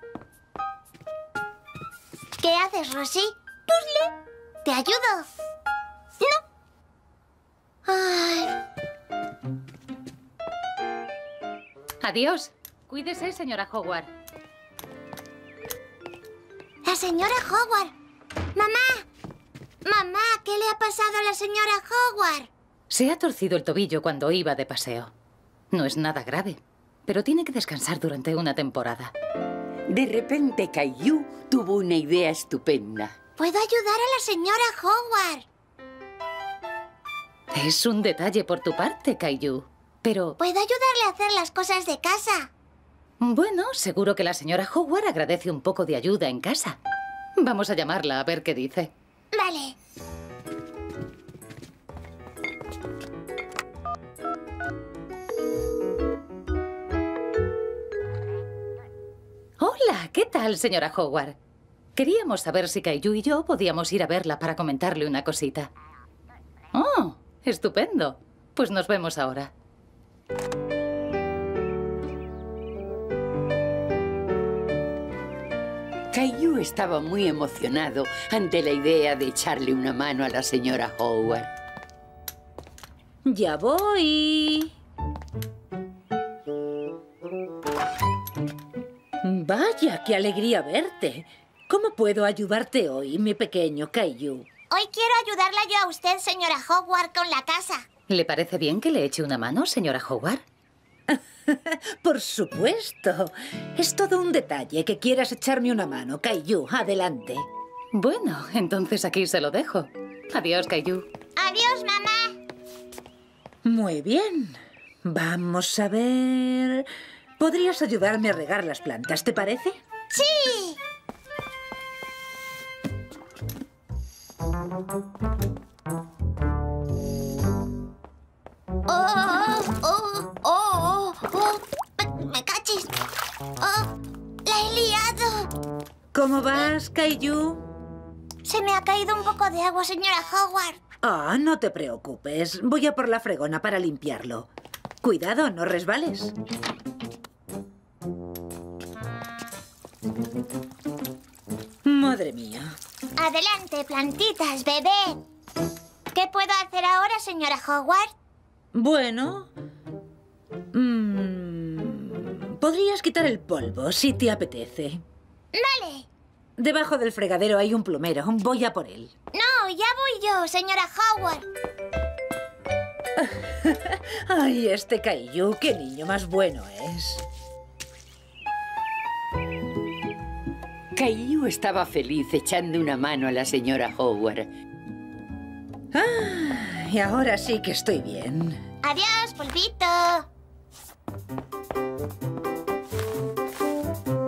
¿Qué haces, Rosy? Puzzle. ¿Te ayudo? No. Ay, Adiós. Cuídese, señora Howard. la señora Howard. Mamá. Mamá, ¿qué le ha pasado a la señora Howard? Se ha torcido el tobillo cuando iba de paseo. No es nada grave, pero tiene que descansar durante una temporada. De repente Caillou tuvo una idea estupenda. Puedo ayudar a la señora Howard. Es un detalle por tu parte, Kaiju. Pero, Puedo ayudarle a hacer las cosas de casa. bueno, seguro que la señora Howard agradece un poco de ayuda en casa. Vamos a llamarla a ver qué dice. Vale. Hola, ¿qué tal, señora Howard? Queríamos saber si Kaiju y yo podíamos ir a verla para comentarle una cosita. Oh, estupendo. Pues nos vemos ahora. Caillou estaba muy emocionado ante la idea de echarle una mano a la señora Howard. Ya voy. Vaya, qué alegría verte. ¿Cómo puedo ayudarte hoy, mi pequeño Kaiju? Hoy quiero ayudarla yo a usted, señora Hogwarts, con la casa. ¿Le parece bien que le eche una mano, señora Howard? Por supuesto. Es todo un detalle que quieras echarme una mano, Kaiju. Adelante. Bueno, entonces aquí se lo dejo. Adiós, Kaiju. Adiós, mamá. Muy bien. Vamos a ver... ¿Podrías ayudarme a regar las plantas, te parece? Sí. Oh, oh, oh, oh, oh. Me, me cachis. Oh, la he liado. ¿Cómo vas, Kaiju? Se me ha caído un poco de agua, señora Howard. Ah, no te preocupes. Voy a por la fregona para limpiarlo. Cuidado, no resbales. Madre mía. Adelante, plantitas, bebé. ¿Qué puedo hacer ahora, señora Howard? Bueno... mm, podrías quitar el polvo, si te apetece. Vale. Debajo del fregadero hay un plumero. Voy a por él. No, ya voy yo, señora Howard. Ay, este Kaiju, qué niño más bueno es. Caillou estaba feliz echando una mano a la señora Howard. Ah, y ahora sí que estoy bien. Adiós, polvito.